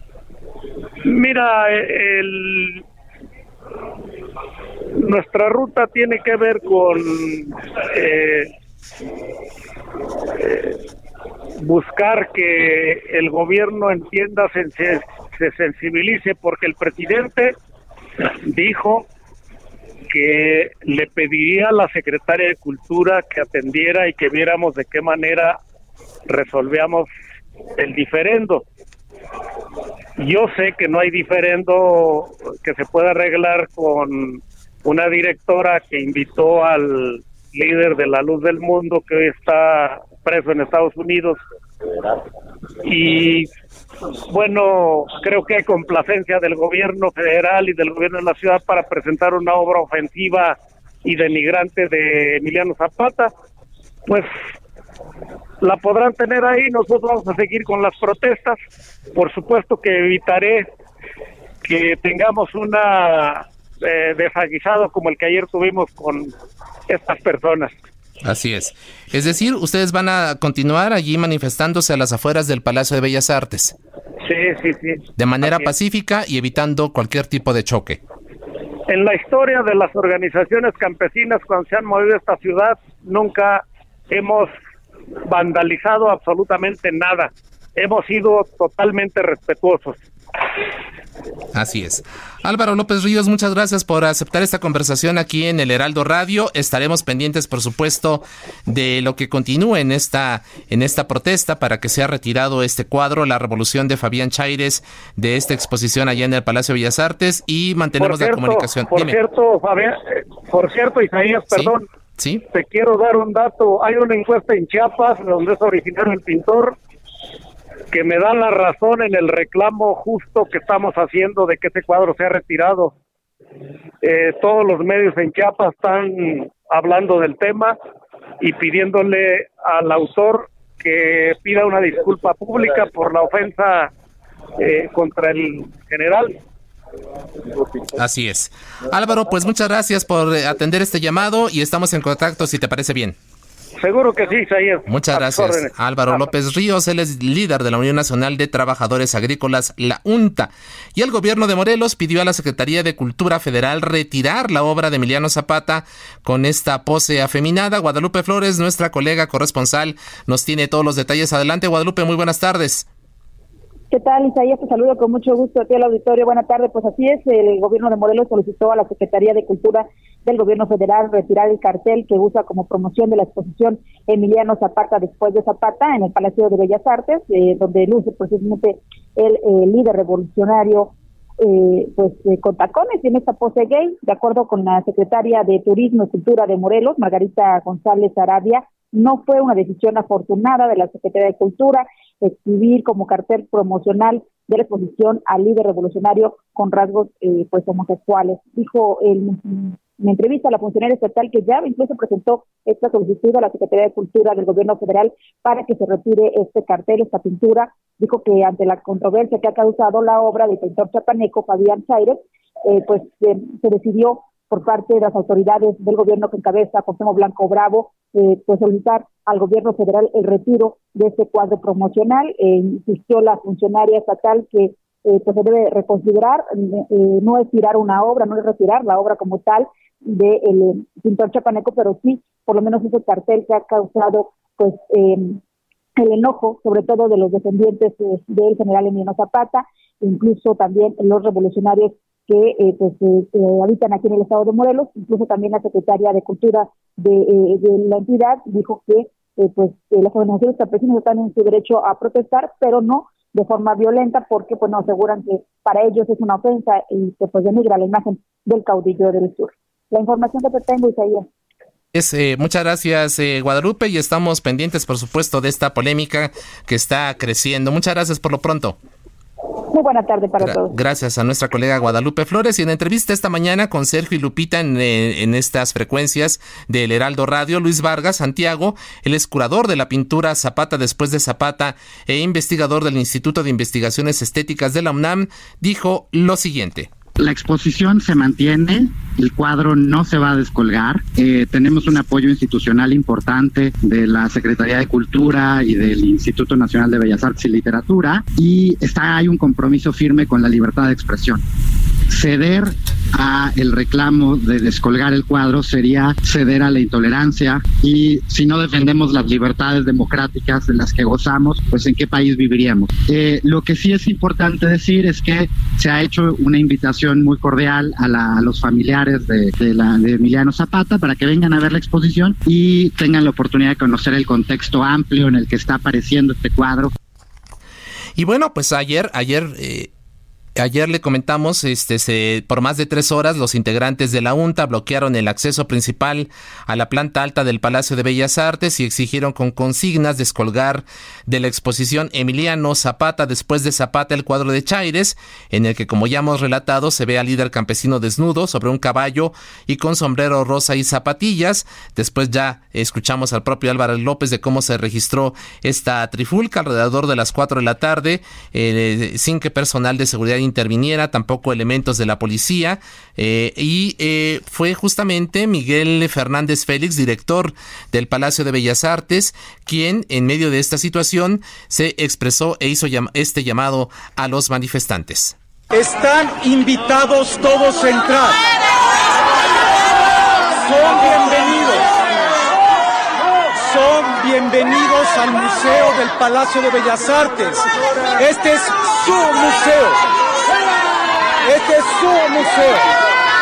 Mira, el, nuestra ruta tiene que ver con eh, eh, buscar que el gobierno entienda, se, se, sensibilice, porque el presidente dijo que le pediría a la secretaria de Cultura que atendiera y que viéramos de qué manera resolvíamos el diferendo. Yo sé que no hay diferendo que se pueda arreglar con una directora que invitó al líder de la luz del mundo que hoy está preso en Estados Unidos. Y bueno, creo que hay complacencia del gobierno federal y del gobierno de la ciudad para presentar una obra ofensiva y denigrante de Emiliano Zapata. Pues la podrán tener ahí, nosotros vamos a seguir con las protestas. Por supuesto que evitaré que tengamos una eh, desaguisado como el que ayer tuvimos con estas personas. Así es. Es decir, ustedes van a continuar allí manifestándose a las afueras del Palacio de Bellas Artes. Sí, sí, sí. De manera pacífica y evitando cualquier tipo de choque. En la historia de las organizaciones campesinas cuando se han movido a esta ciudad, nunca hemos vandalizado absolutamente nada. Hemos sido totalmente respetuosos. Así es. Álvaro López Ríos, muchas gracias por aceptar esta conversación aquí en el Heraldo Radio. Estaremos pendientes, por supuesto, de lo que continúe en esta, en esta protesta para que sea retirado este cuadro, La Revolución de Fabián Chaires, de esta exposición allá en el Palacio de Bellas Artes y mantenemos la comunicación. Por cierto, Fabián, eh, por cierto, Isaías, perdón. ¿Sí? Te quiero dar un dato. Hay una encuesta en Chiapas donde es originario el pintor que me da la razón en el reclamo justo que estamos haciendo de que ese cuadro sea retirado. Eh, todos los medios en Chiapas están hablando del tema y pidiéndole al autor que pida una disculpa pública por la ofensa eh, contra el general. Así es. Álvaro, pues muchas gracias por atender este llamado y estamos en contacto si te parece bien. Seguro que sí, Isaías. Muchas gracias. Álvaro López Ríos, él es líder de la Unión Nacional de Trabajadores Agrícolas, la UNTA. Y el gobierno de Morelos pidió a la Secretaría de Cultura Federal retirar la obra de Emiliano Zapata con esta pose afeminada. Guadalupe Flores, nuestra colega corresponsal, nos tiene todos los detalles. Adelante, Guadalupe, muy buenas tardes. ¿Qué tal, Isaías? Te saludo con mucho gusto a ti al auditorio. Buenas tardes. Pues así es, el gobierno de Morelos solicitó a la Secretaría de Cultura del gobierno federal retirar el cartel que usa como promoción de la exposición Emiliano Zapata después de Zapata en el Palacio de Bellas Artes, eh, donde luce precisamente el, líder revolucionario eh, pues eh, con tacones en esta pose gay, de acuerdo con la secretaria de Turismo y Cultura de Morelos, Margarita González Arabia, no fue una decisión afortunada de la Secretaría de Cultura exhibir como cartel promocional de la exposición al líder revolucionario con rasgos eh, pues homosexuales. Dijo en, en entrevista a la funcionaria estatal que ya incluso presentó esta solicitud a la Secretaría de Cultura del Gobierno Federal para que se retire este cartel, esta pintura. Dijo que ante la controversia que ha causado la obra del pintor chapaneco Fabián Chaires, eh, pues eh, se decidió por parte de las autoridades del gobierno que encabeza José Blanco Bravo, eh, pues solicitar al gobierno federal el retiro de este cuadro promocional. Eh, insistió la funcionaria estatal que eh, pues se debe reconsiderar, eh, no es tirar una obra, no es retirar la obra como tal del pintor chapaneco, pero sí por lo menos ese cartel que ha causado pues el enojo, sobre todo de los descendientes del general Emiliano Zapata, incluso también los revolucionarios que eh, pues, eh, habitan aquí en el estado de Morelos, incluso también la secretaria de Cultura de, eh, la entidad dijo que pues las organizaciones campesinas están en su derecho a protestar, pero no de forma violenta porque pues nos aseguran que para ellos es una ofensa y que pues denigra la imagen del caudillo del sur. La información que te tengo, Isaías. Es, muchas gracias, Guadalupe, y estamos pendientes, por supuesto, de esta polémica que está creciendo. Muchas gracias por lo pronto. Muy buena tarde para todos. Gracias a nuestra colega Guadalupe Flores. Y en entrevista esta mañana con Sergio y Lupita en, en, estas frecuencias del Heraldo Radio, Luis Vargas Santiago, él es curador de la pintura Zapata después de Zapata e investigador del Instituto de Investigaciones Estéticas de la UNAM, dijo lo siguiente. La exposición se mantiene, el cuadro no se va a descolgar. Eh, tenemos un apoyo institucional importante de la Secretaría de Cultura y del Instituto Nacional de Bellas Artes y Literatura y está hay un compromiso firme con la libertad de expresión. Ceder a el reclamo de descolgar el cuadro sería ceder a la intolerancia y si no defendemos las libertades democráticas de las que gozamos, pues en qué país viviríamos. Eh, lo que sí es importante decir es que se ha hecho una invitación muy cordial a, los familiares de, la, de Emiliano Zapata para que vengan a ver la exposición y tengan la oportunidad de conocer el contexto amplio en el que está apareciendo este cuadro. Y bueno, pues ayer, ayer eh, Ayer le comentamos, este, se, por más de tres horas los integrantes de la UNTA bloquearon el acceso principal a la planta alta del Palacio de Bellas Artes y exigieron con consignas descolgar de la exposición Emiliano Zapata después de Zapata el cuadro de Chaires, en el que como ya hemos relatado se ve al líder campesino desnudo sobre un caballo y con sombrero rosa y zapatillas. Después ya escuchamos al propio Álvaro López de cómo se registró esta trifulca alrededor de las cuatro de la tarde, eh, sin que personal de seguridad interviniera, tampoco elementos de la policía. Eh, y eh, fue justamente Miguel Fernández Félix, director del Palacio de Bellas Artes, quien en medio de esta situación se expresó e hizo este llamado a los manifestantes. Están invitados todos a entrar. Son bienvenidos. Son bienvenidos al Museo del Palacio de Bellas Artes. Este es su museo. Este es su museo.